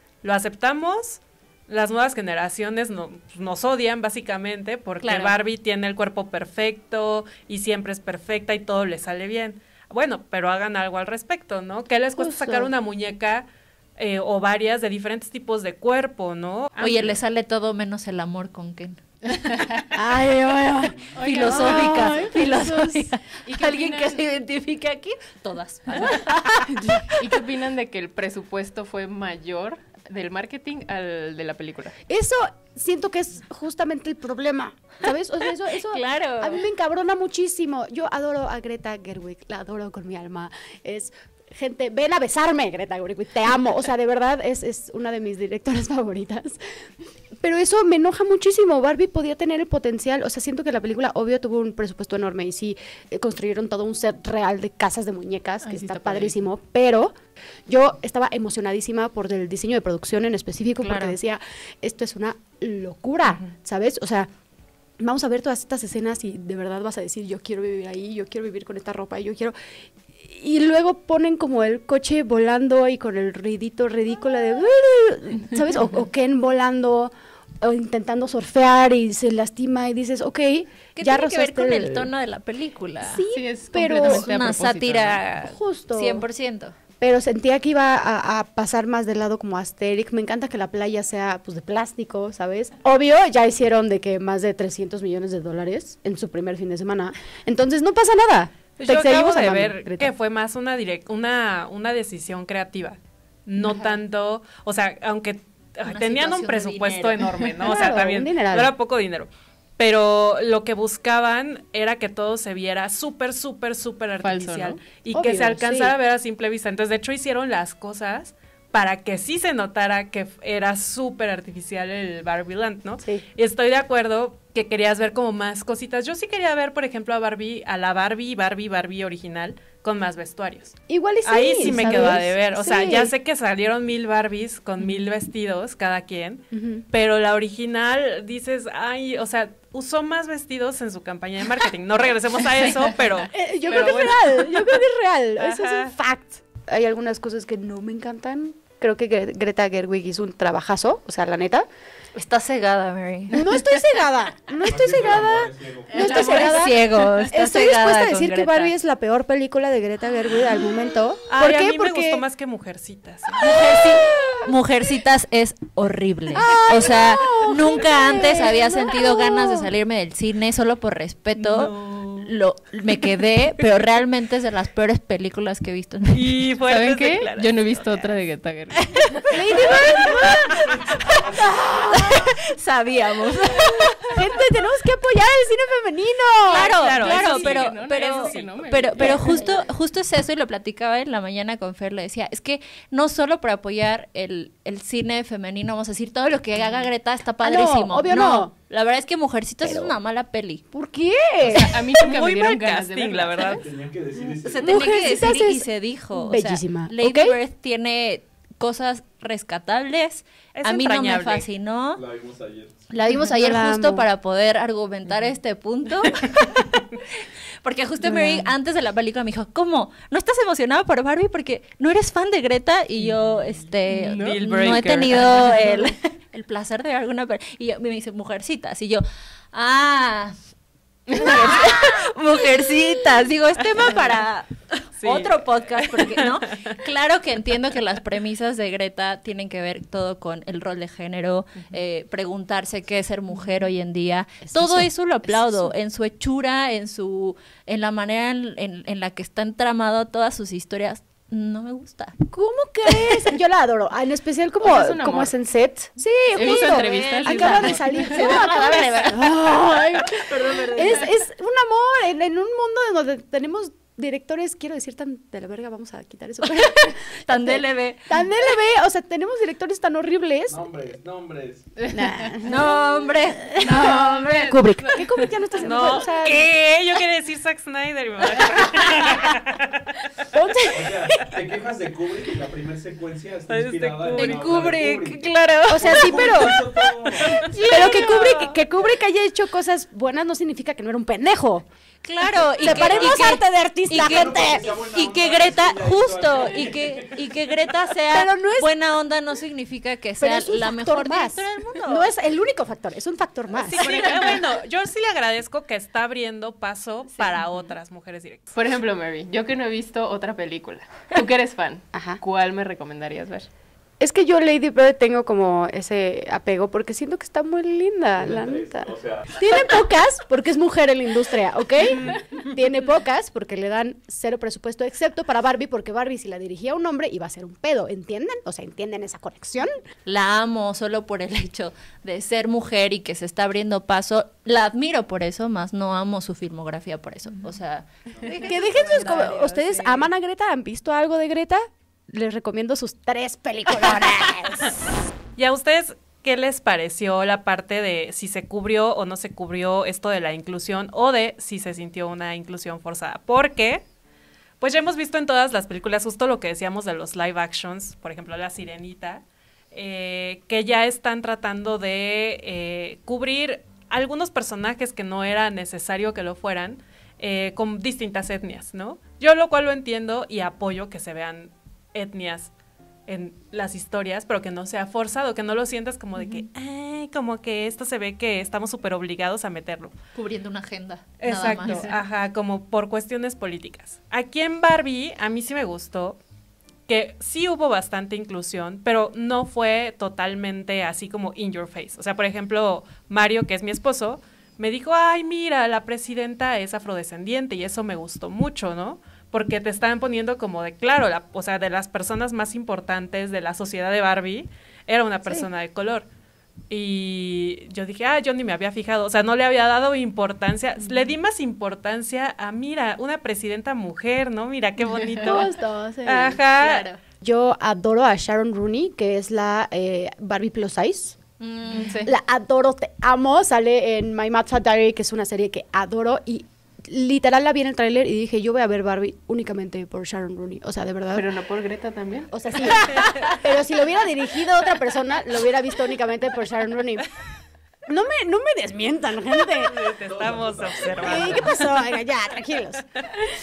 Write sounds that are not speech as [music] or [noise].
lo aceptamos, las nuevas generaciones no- nos odian básicamente porque Claro. Barbie tiene el cuerpo perfecto y siempre es perfecta y todo le sale bien. Bueno, pero hagan algo al respecto, ¿no? ¿Qué les cuesta Justo. sacar una muñeca eh, o varias de diferentes tipos de cuerpo, ¿no? Oye, le sale todo menos el amor con Ken. [laughs] Ay, ay, ay. filosófica, Ay, filosófica. ¿Y qué ¿Alguien que se identifique aquí? Todas. [laughs] ¿Y qué opinan de que el presupuesto fue mayor del marketing al de la película? Eso siento que es justamente el problema, ¿sabes? O sea, eso, eso [laughs] Claro. a mí me encabrona muchísimo. Yo adoro a Greta Gerwig, la adoro con mi alma. Es gente, ven a besarme, Greta Gerwig, te amo. O sea, de verdad es, es una de mis directoras [laughs] favoritas. Pero eso me enoja muchísimo. Barbie podía tener el potencial. O sea, siento que la película, obvio, tuvo un presupuesto enorme y sí eh, construyeron todo un set real de casas de muñecas, que sí, está, está padre. padrísimo. Pero yo estaba emocionadísima por el diseño de producción en específico, porque decía, esto es una locura, ¿sabes? O sea, vamos a ver todas estas escenas y de verdad vas a decir, yo quiero vivir ahí, yo quiero vivir con esta ropa, yo quiero... Y luego ponen como el coche volando y con el ruidito ridículo de... ¿Sabes? O, o Ken volando o intentando surfear y se lastima y dices, ok, ¿Qué ya tiene que ver con el tono de la película? Sí, Sí, es pero- Es una sátira Justo. 100%. pero sentía que iba a, a pasar más del lado como Asterix. Me encanta que la playa sea pues de plástico, ¿sabes? Obvio, ya hicieron de que más de 300 millones de dólares en su primer fin de semana. Entonces no pasa nada. Pues Te yo acabo de ver Greta. que fue más una, direc- una, una decisión creativa, no tanto, o sea, aunque Una tenían un presupuesto enorme, ¿no? o sea, también no era poco dinero. Pero lo que buscaban era que todo se viera súper, súper, súper Falso, artificial ¿no? y Obvio, que se alcanzara sí. a ver a simple vista. Entonces, de hecho, hicieron las cosas para que sí se notara que era súper artificial el Barbie Land, ¿no? Sí. Y estoy de acuerdo que querías ver como más cositas. Yo sí quería ver, por ejemplo, a Barbie, a la Barbie, Barbie, Barbie original con más vestuarios. Igual y sí, Ahí sí me ¿sabes? quedó a deber. O sea, ya sé que salieron mil Barbies con mil vestidos cada quien, pero la original dices, ay, o sea, usó más vestidos en su campaña de marketing. No regresemos a [laughs] eso, pero... Eh, yo pero creo que bueno. es real, yo creo que es real. Eso es un fact. Hay algunas cosas que no me encantan. Creo que Gre- Greta Gerwig hizo un trabajazo, o sea, la neta. Está cegada, Mary. No estoy cegada, no estoy cegada. No estoy cegada. ciego. Estoy dispuesta a decir que. Barbie es la peor película de Greta Gerwig al momento. Ay, ¿Por a qué? mí Porque me gustó más que Mujercitas. Mujerci- Mujercitas es horrible. o sea, nunca antes había sentido ganas de salirme del cine solo por respeto. No. Lo, me quedé, pero realmente es de las peores películas que he visto. Y ¿Saben qué? Yo no he visto otra de Greta [laughs] Gerwig. Sabíamos. Gente, tenemos que apoyar el cine femenino. Claro, claro, claro, eso sí, pero, no, no, pero, eso sí, no me- pero, pero justo, justo es eso y lo platicaba en la mañana con Fer, le decía, es que no solo para apoyar el, el cine femenino, vamos a decir, todo lo que haga Greta está Ah, no, padrísimo. obvio no. La verdad es que Mujercitas Pero- es una mala peli. ¿Por qué? A mí nunca [laughs] me Muy dieron mal ganas de casting, verla. la verdad. Tenían que decir ese. Se tenía que Mujercitas decir y se dijo. bellísima, O sea, Lady ¿ok? Bird tiene cosas rescatables. Es a mí no me fascinó. La vimos ayer. La vimos ayer La justo amo. para poder argumentar este punto. [laughs] Porque justo Mary antes de la película me dijo, ¿cómo? ¿No estás emocionada por Barbie porque no eres fan de Greta? Y yo, este, No. no, he tenido [laughs] el, el placer de ver alguna Y yo- me dice, mujercitas. Y yo, ah, [laughs] [laughs] mujercitas. Digo, es tema para Sí. otro podcast, porque, ¿no? [laughs] Claro que entiendo que las premisas de Greta tienen que ver todo con el rol de género, eh, preguntarse qué es ser mujer hoy en día. Es todo eso, eso lo es aplaudo, eso. en su hechura, en su, en la manera en, en- en la que están tramado todas sus historias. No me gusta. ¿Cómo crees? Yo la adoro. En especial como, O sea, es un como es en set. Sí, justo. entrevistas Acaba es- de salir. No, acaba de ver. Ay, es, es un amor en, en un mundo en donde tenemos directores, quiero decir tan de la verga, vamos a quitar eso. [laughs] Tan DLB. Tan LB, o sea, tenemos directores tan horribles. Nombres, nombres. Nah. [laughs] No, hombre. No, hombre. [laughs] Kubrick. ¿Qué Kubrick ya no está haciendo? No, O sea, ¿qué? Yo quería decir Zack Snyder. O sea, te quejas de Kubrick y la primera secuencia está inspirada Kubrick. en En de Kubrick, claro. O sea, sí, pero, pero que Kubrick, que Kubrick haya hecho cosas buenas no significa que no era un pendejo. Claro, [laughs] y que, y que- arte de artista, y que, gente. y que Greta, justo, y que, y que Greta sea Pero no es- buena onda no significa que Pero sea es un la mejor más. directora del mundo. No es el único factor, es un factor más. Sí, [laughs] bueno, yo sí le agradezco que está abriendo paso para otras mujeres directas. Por ejemplo, Mary, yo que no he visto otra película. Tú que eres fan, Ajá. ¿cuál me recomendarías ver? Es que yo Lady Bird tengo como ese apego porque siento que está muy linda, la neta. O sea, Tiene pocas porque es mujer en la industria, ¿ok? [laughs] Tiene pocas porque le dan cero presupuesto, excepto para Barbie, porque Barbie si la dirigía un hombre iba a ser un pedo, ¿entienden? O sea, ¿entienden esa conexión? La amo solo por el hecho de ser mujer y que se está abriendo paso. La admiro por eso, más no amo su filmografía por eso. O sea, Que dejen sus comentarios. ¿Ustedes aman a Greta? ¿Han visto algo de Greta? Les recomiendo sus tres películas. [laughs] ¿Y a ustedes qué les pareció la parte de si se cubrió o no se cubrió esto de la inclusión o de si se sintió una inclusión forzada? Porque, pues ya hemos visto en todas las películas justo lo que decíamos de los live actions, por ejemplo, La Sirenita, eh, que ya están tratando de eh, cubrir algunos personajes que no era necesario que lo fueran eh, con distintas etnias, ¿no? Yo lo cual lo entiendo y apoyo que se vean etnias en las historias, pero que no sea forzado, que no lo sientas como de que, ay, como que esto se ve que estamos súper obligados a meterlo. cubriendo una agenda. Exacto, Nada más. ajá, como por cuestiones políticas. Aquí en Barbie, a mí sí me gustó que sí hubo bastante inclusión, pero no fue totalmente así como in your face. O sea, por ejemplo, Mario, que es mi esposo, me dijo, ay, mira, la presidenta es afrodescendiente y eso me gustó mucho, ¿no? Porque te estaban poniendo como de, claro, la, o sea, de las personas más importantes de la sociedad de Barbie, era una persona de color. Y yo dije, ah, yo ni me había fijado, o sea, no le había dado importancia, le di más importancia a, mira, una presidenta mujer, ¿no? Mira, qué bonito. [laughs] Justo, sí. Ajá. Claro. Yo adoro a Sharon Rooney, que es la eh, Barbie Plus Size. Mm, sí. La adoro, te amo. Sale en My Matcha Diary, que es una serie que adoro. Y literal la vi en el tráiler y dije, yo voy a ver Barbie únicamente por Sharon Rooney. O sea, de verdad. Pero no por Greta también. o sea, sí. pero si lo hubiera dirigido otra persona, lo hubiera visto únicamente por Sharon Rooney. No me, no me desmientan, gente. Te estamos observando. ¿Qué pasó? Oiga, ya, tranquilos.